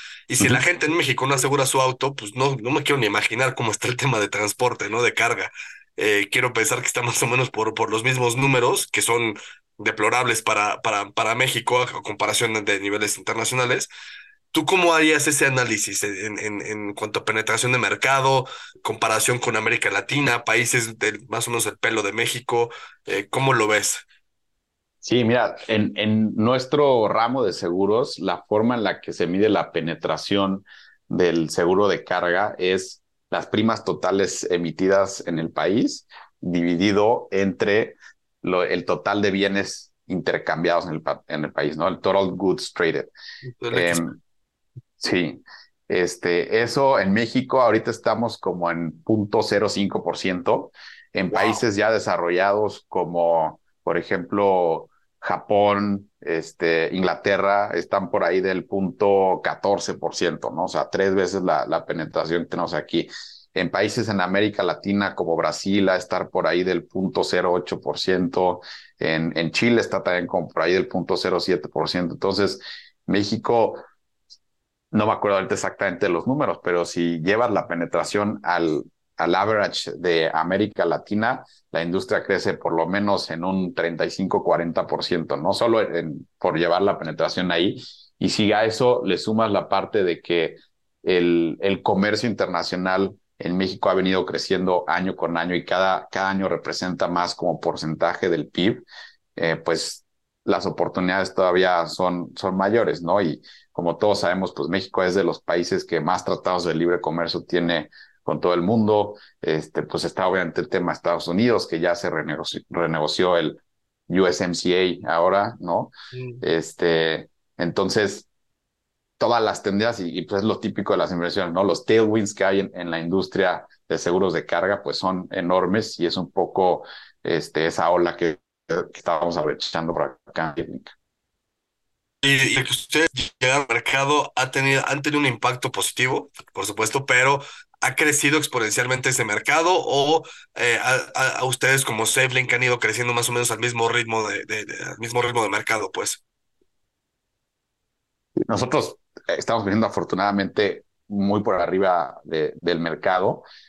Y si la gente en México no asegura su auto, pues no, no me quiero ni imaginar cómo está el tema de transporte, ¿no? De carga. Eh, quiero pensar que está más o menos por, por los mismos números, que son deplorables para, para, para México a comparación de niveles internacionales. ¿Tú cómo harías ese análisis en, en, en, cuanto a penetración de mercado, comparación con América Latina, países del más o menos el pelo de México? Eh, ¿Cómo lo ves? Sí, mira, en, en nuestro ramo de seguros, la forma en la que se mide la penetración del seguro de carga es las primas totales emitidas en el país dividido entre el total de bienes intercambiados en el, en el país, ¿no? El total goods traded. Em, sí, este, eso en México ahorita estamos como en 0.05%. En países ya desarrollados como, por ejemplo, Japón, este, Inglaterra están por ahí del punto 14%, ¿no? O sea, tres veces la, la penetración que tenemos aquí. En países en América Latina como Brasil a estar por ahí del punto 0.8%, en, en Chile está también como por ahí del punto 0.7%. Entonces, México, no me acuerdo ahorita exactamente los números, pero si llevas la penetración al, al average de América Latina, la industria crece por lo menos en un 35-40%, no solo en, por llevar la penetración ahí. Y si a eso le sumas la parte de que el, el comercio internacional en México ha venido creciendo año con año y cada, cada año representa más como porcentaje del PIB, eh, pues las oportunidades todavía son, son mayores, ¿no? Y como todos sabemos, pues México es de los países que más tratados de libre comercio tiene con todo el mundo. Este, pues está obviamente el tema de Estados Unidos, que ya se renegoció, el USMCA ahora, ¿no? Mm. Este, entonces, todas las tendencias, y, pues es lo típico de las inversiones, ¿no? Los tailwinds que hay en, la industria de seguros de carga, pues son enormes y es un poco este, esa ola que, que estábamos aprovechando por acá y, que ustedes llegan al mercado ha tenido, han tenido un impacto positivo, por supuesto, pero ¿Ha crecido exponencialmente ese mercado o eh, a, ustedes como SafeLink han ido creciendo más o menos al mismo ritmo de, mismo ritmo de mercado, pues? Nosotros estamos viendo afortunadamente muy por arriba del mercado.